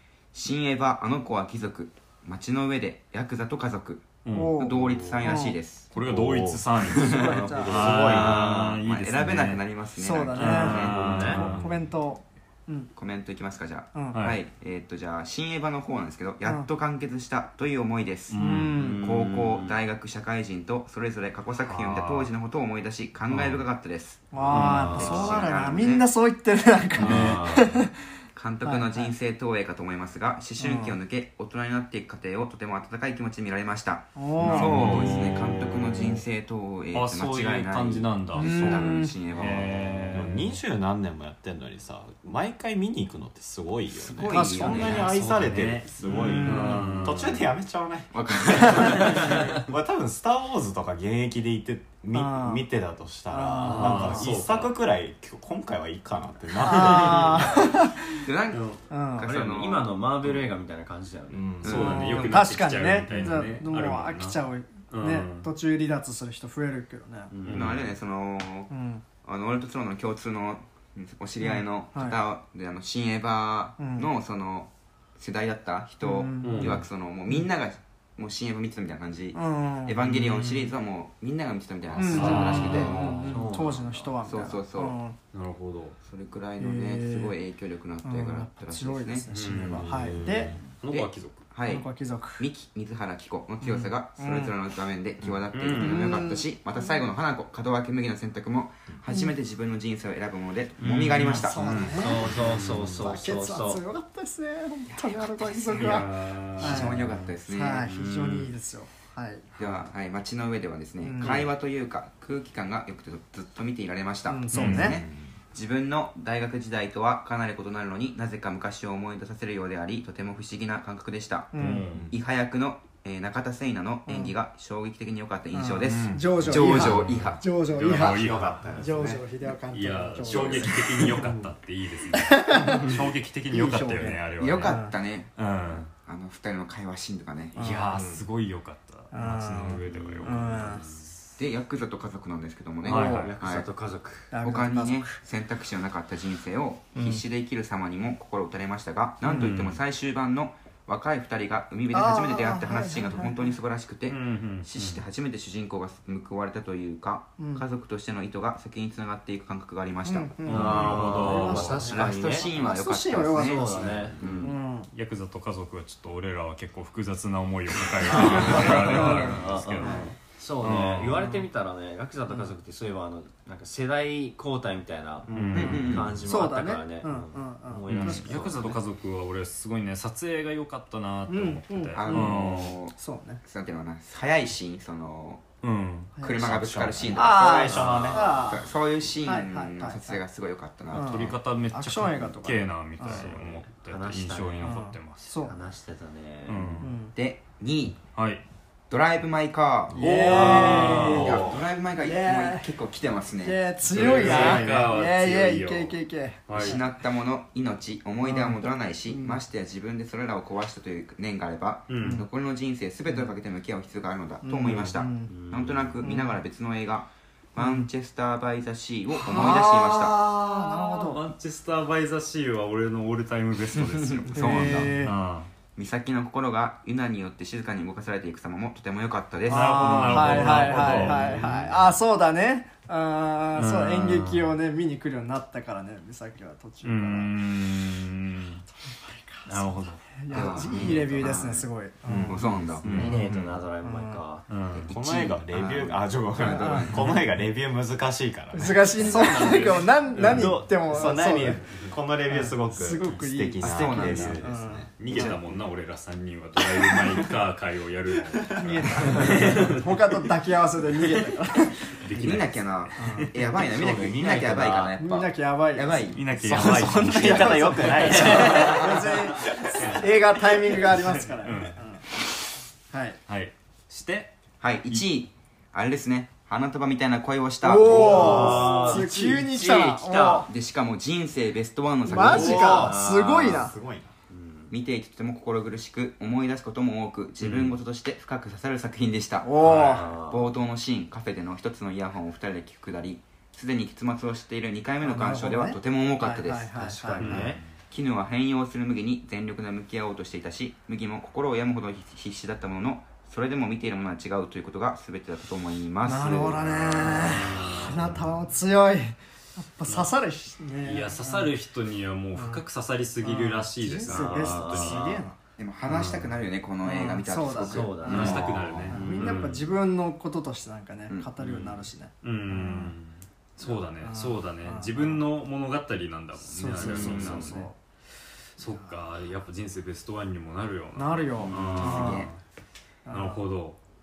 新エヴァあの子は貴族街の上でヤクザと家族うんおう同率3位らしいですこれが同一3位すごいなあーいいまあですね選べなくなりますねそうだねランキングねあーコメントうんコメントいきますかじゃあ、うんはいはい、えーっとじゃあ新エヴァの方なんですけどやっと完結したという思いです、ん高校大学社会人とそれぞれ過去作品を見た当時のことを思い出し感慨深かったですまあやっぱそうなるなみんなそう言ってるなんかあ監督の人生投影かと思いますが思春期を抜け大人になっていく過程をとても温かい気持ちで見られましたおそーそうですね監督の人生投影あってそう間い違いうない感じなんだ多んそう分新エヴァはへー二十何年もやってんのにさ毎回見に行くのってすごいよねすごいよねそんなに愛されてるってすごいよねうん途中でやめちゃわないわかんない俺多分「スター・ウォーズ」とか現役でいてみあー見てたとしたらあーなんか一作くらい今回はいいかなってなあでなんかーうんれだよね今のマーベル映画みたいな感じだよる、うねん、そうだねよくなってき確ちかゃうみにたねいじゃなあねもうあるもんな飽きちゃうねうん途中離脱する人増えるけどねうんあれねそのうんあの俺と妻の共通のお知り合いの方うんで、あの新エヴァのその世代だった人うんいわくそのもうみんながもう新エヴァ見てたみたいな感じ、うんエヴァンゲリオンシリーズはもうみんなが見てたみたいなうん感じだらしくて、うんうん当時の人はみたいなそうそうそううんなるほどそれくらいのね、へーすごい影響力のあった映画だったらしい強いでですすねね、シネマ。うんはい。で、あの子は貴族はい僕は貴族。ミキ水原希子の強さがそれぞれの場面で際立っているのも良かったし、また最後の花子門脇麦の選択も初めて自分の人生を選ぶもので重みがありました、そうだね。そうそうバケツそうそうはそう強かったですね。本当にあの貴族いやは。ー非常に良かったですね、はい、非常にいいですよ。はい。では、はい、街の上ではですね、うん会話というか空気感がよくてずっと見ていられました、うんそうねです自分の大学時代とはかなり異なるのになぜか昔を思い出させるようでありとても不思議な感覚でした、う。うんんイハ役の、えー中田聖奈の演技が衝撃的に良かった印象です、うんジョジジョョージョイイハハ。ジョジョイいやハ。いやかったよジョジョ秀夫監督。いやジョージョ衝撃的に良かったっていいですね衝撃的に良かったよいい表ね現あれはね良かったねうんあの二人の会話シーンとかねいやーすごい良かったうん街の上では良かったですでヤクザと家族なんですけどもね、はいはいヤクザと家族ダークナ他イトに家ね族選択肢のなかった人生を必死で生きる様にも心打たれましたが、なんといっても最終版の若い2人が海辺で初めて出会って話すシーンが本当に素晴らしくてうんうん死して初めて主人公が報われたというか、うん家族としての意図が先につながっていく感覚がありました、うんうんなるほどありました確ねラかスにトねシーンは良かったですねラストシーンは良かそうだねうんうん。ヤクザと家族はちょっと俺らは結構複雑な思いを抱えている我々はあるんですけどそうね言われてみたらねヤクザと家族ってそういえばあのなんか世代交代みたいなうん感じもあったからねそうだねうんうんうん思い出したヤクザと家族は俺すごいね撮影が良かったなって思っててうんうんあのーそうね。なんていうのかな速いシーンそのうんうん車がぶつかるシーンとあかあ、そうあいうあそういうシはいはーいンはのい撮影がすごい良かったなと、うん撮り方めっちアクシゃョン映か画っとかけねえなみたいに思って話てし印たね象に残ってますそう。話してたねううんん。で2位はいドライブ・マイ・カーイエーイいやドライブ・マイ・カーイエーイもう結構来てますいやね強いな。強いいねやいやい強いけよいけいけ。はい失ったもの命思い出は戻らないし、うんましてや自分でそれらを壊したという念があれば、うん残りの人生全てをかけて向き合う必要があるのだと思いました、うんなんとなく見ながら別の映画、マンチェスター・バイ・ザ・シーを思い出していましたああなるほマンチェスター・バイ・ザ・シーは俺のオールタイムベストです よどそうなんだへーあ美咲の心がユナによって静かに動かされていく様もとても良かったですはないるほどはいなはるいほどはいはいあそうだねあーうんそう演劇をね見に来るようになったからね美咲は途中ーうーからんなるほどいやいいレビューですねすごい、うんそうなんだ、見ねえとなドラえもんかうんこの映画レビューあちょっとごめんあこの映画レビュー難しいからね難しいそうなんかもう何何言どってもそうだ何よこのレビューすごくすごくいい素敵な素敵なんだレビューですね逃げたもんな俺ら3人はドライブ・マイ・カー会をやるの逃げた他と抱き合わせで逃げたからでき見なないきゃな、えやばいな見なきゃそうね見なきゃやばいかなやっ見ぱなきゃやばいやばい見なきゃやばいそんな言い方よくない 別に映画タイミングがありますから、うんはいはいしてはい1位あれですね花束みたいな恋をしたおーお急に来たな一位来たでしかも人生ベストワンのおー作品マジかすごいなすごいな見ていてとても心苦しく思い出すことも多く自分事として深く刺さる作品でした、おおあー冒頭のシーンカフェでの一つのイヤホンを二人で聞くくだりすでに結末を知っている2回目の鑑賞ではなるとほても重かったです、確確かにね絹は変容する麦に全力で向き合おうとしていたし麦も心を病むほど必死だったもののそれでも見ているものは違うということが全てだったと思いますなるほどね花束も強いやっぱ刺さるしねいや刺さる人にはもう深く刺さりすぎるらしいです人生ベスト本っ当てすにげえなでも話したくなるよね、この映画見たう後んすごくそうだね話したくなるねみんなやっぱ自分のこととしてなんかねうん語るようになるしねうんそうだねうんそうだねうん自分の物語なんだもんねそうそうそうそうそうあれはみんなのねそっかやっぱ人生ベストワンにもなるよななるよあすげえーなるほど